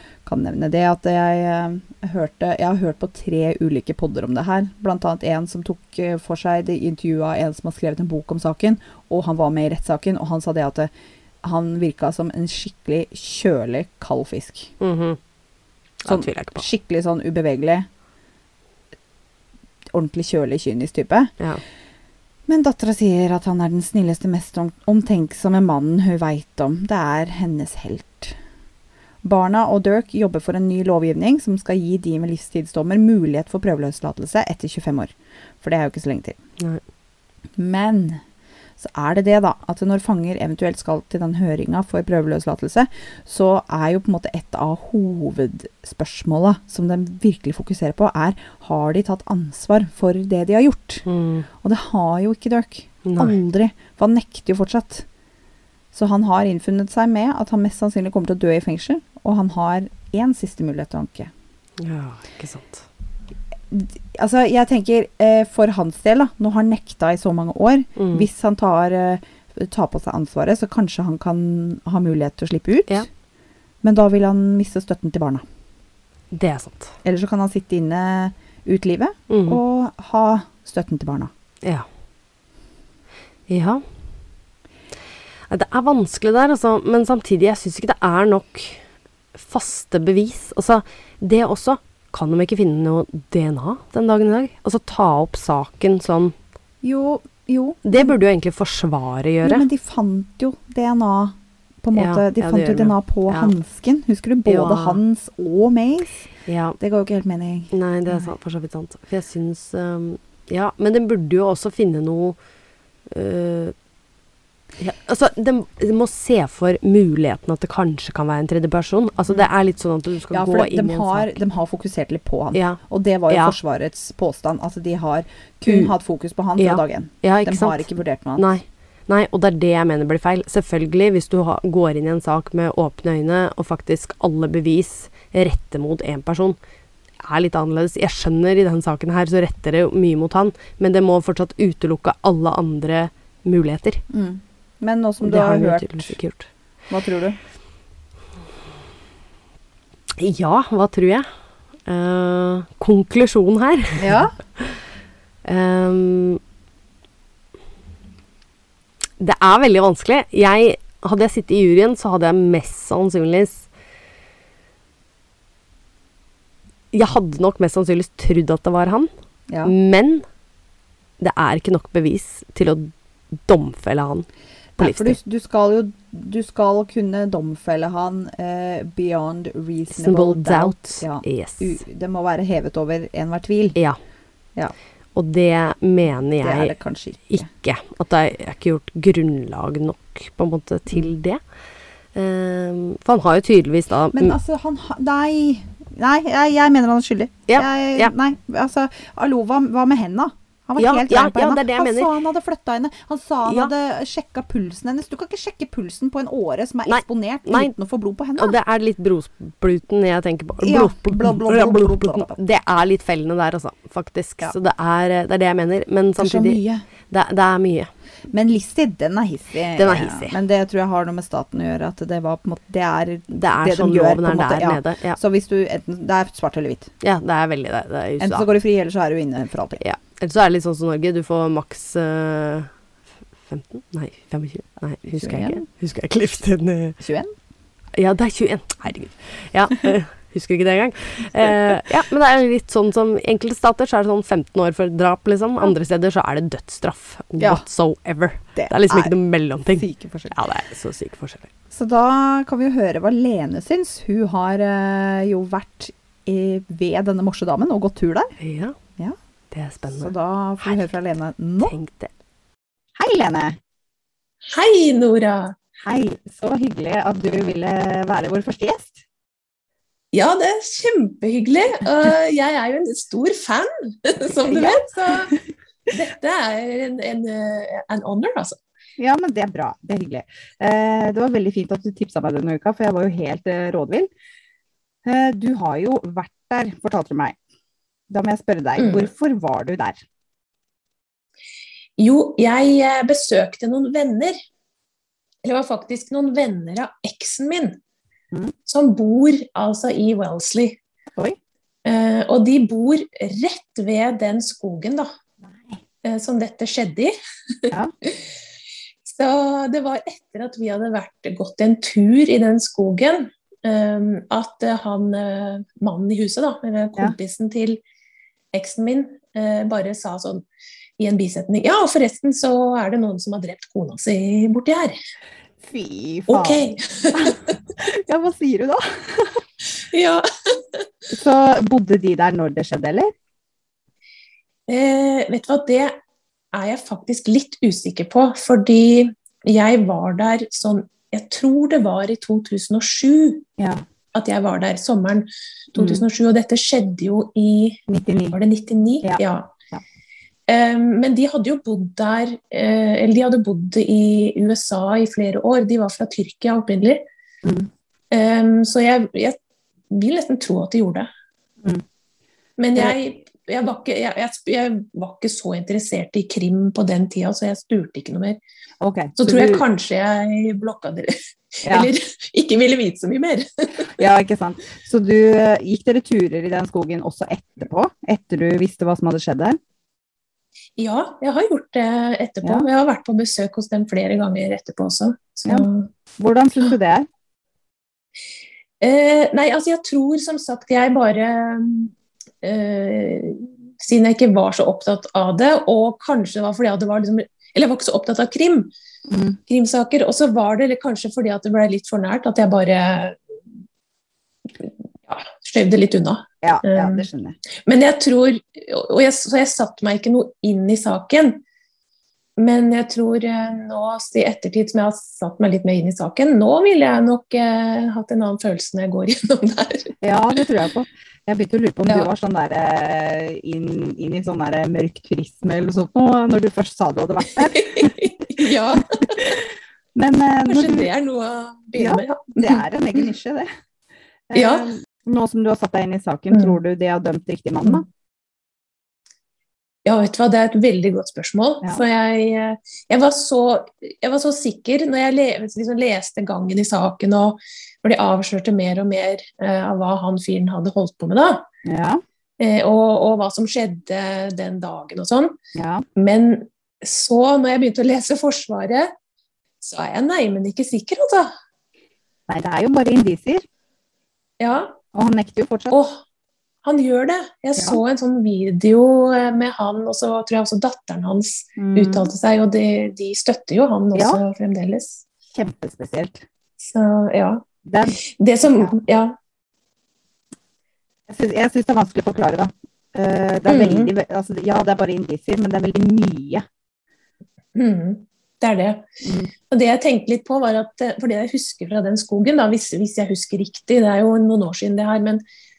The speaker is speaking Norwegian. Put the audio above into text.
Kan nevne det at jeg eh, hørte Jeg har hørt på tre ulike podder om det her. Blant annet en som tok eh, for seg det intervjuet av en som har skrevet en bok om saken, og han var med i rettssaken, og han sa det at eh, han virka som en skikkelig kjølig kald fisk. Mhm. Det Sånn- tviler jeg ikke på. Skikkelig sånn ubevegelig, ordentlig kjølig, kynisk type. Ja. Men dattera sier at han er den snilleste, mest om- omtenksomme mannen hun veit om. Det er hennes helt. Barna og Dirk jobber for en ny lovgivning som skal gi de med livstidsdommer mulighet for prøveløslatelse etter 25 år. For det er jo ikke så lenge til. Nei. Men så er det det, da, at når fanger eventuelt skal til den høringa for prøveløslatelse, så er jo på en måte et av hovedspørsmåla som de virkelig fokuserer på, er har de tatt ansvar for det de har gjort? Mm. Og det har jo ikke Dirk. Nei. Aldri. For han nekter jo fortsatt. Så han har innfunnet seg med at han mest sannsynlig kommer til å dø i fengsel, og han har én siste mulighet til å anke. Ja, ikke sant. Altså, jeg tenker eh, for hans del, da, når han nekta i så mange år Mm. Hvis han tar, eh, tar på seg ansvaret, så kanskje han kan ha mulighet til å slippe ut. Ja. Men da vil han miste støtten til barna. Det er sant. Eller så kan han sitte inne ut livet Mhm. og ha støtten til barna. Ja. Ja. Nei, Det er vanskelig der, altså. Men samtidig, jeg syns ikke det er nok faste bevis. Altså, det også. Kan de ikke finne noe DNA den dagen i dag? Altså ta opp saken sånn. Jo, jo. Det burde jo egentlig Forsvaret Jo, gjøre. men de fant jo DNA på en Ja, måte. de ja, det fant gjør jo de. DNA på Ja. hansken. Husker du? Både Ja. hans og Mays. Ja. Det ga jo ikke helt mening. Nei, det er sant, for så vidt sant. For jeg syns um, Ja, men den burde jo også finne noe øh, ja, Altså, den, den må se for muligheten at det kanskje kan være en tredjeperson. Altså, det er litt sånn at du skal Mm. Ja, for gå de, inn de, i en har, sak. de har fokusert litt på han. Ja, Og det var jo Ja. Forsvarets påstand. Altså, de har kun Mm. hatt fokus på han fra Ja. dag én. ja, De ikke sant? har ikke vurdert noe annet. Nei. Nei, og det er det jeg mener blir feil. Selvfølgelig, hvis du ha, går inn i en sak med åpne øyne, og faktisk alle bevis retter mot én person, er litt annerledes. Jeg skjønner i denne saken her, så retter det jo mye mot han, men det må fortsatt utelukke alle andre muligheter. Mm. Men nå som du det har den jo hørt, tydeligvis ikke gjort. hva tror du? Ja, hva tror jeg? Eh, konklusjon her. Ja? Ehm, det er veldig vanskelig. Jeg, hadde jeg sittet i juryen, så hadde jeg mest sannsynligvis Jeg hadde nok mest sannsynligvis trodd at det var han, ja. men det er ikke nok bevis til å domfelle han på Nei, for du, livstid. du skal jo du skal kunne domfelle han eh, beyond reasonable Reasonable doubt. Ja. Yes. U, det må være hevet over enhver tvil. Ja. Ja. Og det mener jeg Det er det kanskje ikke. ikke. At det er ikke gjort grunnlag nok på en måte Mm. til det. Ehm, for han har jo tydeligvis da Men altså, han har Nei. Nei, jeg, jeg mener han er skyldig. Ja, jeg, ja. Nei, altså Alo, hva, hva med henda? Han var Ja, helt ja, gæren på ja, henda. det er det jeg han mener. sa han hadde flytta henne. Han sa han Ja. hadde sjekka pulsen hennes. Du kan ikke sjekke pulsen på en åre som er Nei, eksponert nei. uten å få blod på Og henda. det er litt blodsbluten jeg tenker på. Ja, Blodspl- bla, bla, bla, bla, bla, bla, bla. Det er litt fellende der, altså. Faktisk. Ja. Så det er, det er det jeg mener. Men Det er så samtidig mye. Det, det er mye. Men listig, den er hissig. Den er hissig. Men det tror jeg har noe med staten å gjøre. At det var på en måte Det er Det er de sånn gjør, på loven en er måte, der ja. nede. Ja. Så hvis du enten Det er svart eller hvitt. ja, det er veldig det. det er Enten USA. så går du fri, eller så er du inne for alltid. Ja. Eller så er det litt sånn som Norge. Du får maks eh, 15? Nei, 25? Nei, husker 21? jeg ikke. Husker jeg ikke livstiden. eh. 21? Ja, det er 21. Herregud. Ja, eh, husker ikke det engang. Eh, ja, men det er jo litt sånn som enkelte stater så er det sånn 15 år for drap, liksom. Andre steder så er det dødsstraff. Ja. Whatsoever. Det er liksom ikke noe mellomting. syke forskjeller. Ja, det er så syke forskjeller. Så da kan vi jo høre hva Lene syns. Hun har eh, jo vært i, ved denne morsedamen og gått tur der. Ja, Ja. det er Så spennende. da får vi høre fra Lene nå. Tenk det. Hei, Lene. Hei, Nora. Hei. Så hyggelig at du ville være vår første gjest. Ja, det er kjempehyggelig. Og jeg er jo en stor fan, som du Ja. vet. Så dette er en, en, eh, en honor, altså. Ja, men det er bra. Det er hyggelig. Eh, det var veldig fint at du tipsa meg denne uka, for jeg var jo helt eh, rådvill. Eh, du har jo vært der, fortalte du meg. Da må jeg spørre deg, Mm. hvorfor var du der? Jo, jeg eh, besøkte noen venner. Eller det var faktisk noen venner av eksen min. Mhm. Som bor altså i Wellesley. Oi. Eh, og de bor rett ved den skogen, da. eh, Som dette skjedde i. Ja. Så det var etter at vi hadde vært, gått en tur i den skogen, eh, at eh, han eh, mannen i huset, da, eller Ja. kompisen til eksen min, eh, bare sa sånn i en bisetning Ja, og forresten så er det noen som har drept kona si borti her. Fy faen. Ok! Ja, hva sier du da? Ja. Så bodde de der når det skjedde, eller? Eh, vet du hva, det er jeg faktisk litt usikker på, fordi jeg var der sånn Jeg tror det var i 2007 Ja. at jeg var der, sommeren 2007. Og dette skjedde jo i 99. Var det 99? Ja. Ja. Eh, men de hadde jo bodd der eh, Eller de hadde bodd i USA i flere år. De var fra Tyrkia opprinnelig. Mm. Eh, så jeg, jeg vil nesten tro at de gjorde det. Mm. Men jeg, jeg, var ikke, jeg, jeg, jeg var ikke så interessert i krim på den tida, så jeg spurte ikke noe mer. Ok. Så, tror jeg du- kanskje jeg blokka dere. ja. Eller ikke ville vite så mye mer. ja, ikke sant. Så du eh, gikk dere turer i den skogen også etterpå? Etter du visste hva som hadde skjedd der? Ja, jeg har gjort det etterpå. Ja. Jeg har vært på besøk hos dem flere ganger etterpå også. Så. Ja. Hvordan syns du det er? Eh, nei, altså jeg tror som sagt jeg bare eh, Siden jeg ikke var så opptatt av det, og kanskje det var fordi at det var liksom Eller jeg var ikke så opptatt av krim, Mm. krimsaker, og så var det eller kanskje fordi at det ble litt for nært, at jeg bare ja, skjøv det litt unna. Ja, ja, Um, det skjønner jeg. Men jeg tror Og jeg, så jeg satte meg ikke noe inn i saken. Men jeg tror eh, nå i ettertid som jeg har satt meg litt mer inn i saken, nå ville jeg nok eh, hatt en annen følelse når jeg går gjennom der. Ja, det tror jeg på. Jeg begynte å lure på om Ja. du var sånn der eh, inn, inn i sånn der mørk turisme eller noe sånt nå, når du først sa du hadde vært der. ja, Men eh, når kanskje du, det er noe å Ja. begynne med. ja. det er en egen nisje, det. Eh, Ja. Nå som du har satt deg inn i saken, Mm. tror du de har dømt riktig mann, da? Ja, vet du hva, det er et veldig godt spørsmål. Ja. For jeg, eh, jeg, var så, jeg var så sikker når jeg le, liksom leste gangen i saken, og når de avslørte mer og mer eh, av hva han fyren hadde holdt på med da, Ja. eh, og, og hva som skjedde den dagen og sånn. ja. Men så, når jeg begynte å lese Forsvaret, så er jeg neimen ikke sikker, altså. Nei, det er jo bare indisier. Ja, Og han nekter jo fortsatt. og han gjør det. Jeg Ja. så en sånn video eh, med han, og så tror jeg også datteren hans Mm, uttalte seg, og de, de støtter jo han også fremdeles. Kjempespesielt. Så ja. Det er, Det som Ja. Ja. jeg syns jeg syns det er vanskelig å forklare, da. Eh, Det er Mhm. veldig, ve- altså, ja, det er bare indisier, men det er veldig mye. Mm, det er det. Mm. Og det jeg tenkte litt på, var at eh, For det jeg husker fra den skogen, da, hvis, hvis jeg husker riktig, det er jo noen år siden det her, men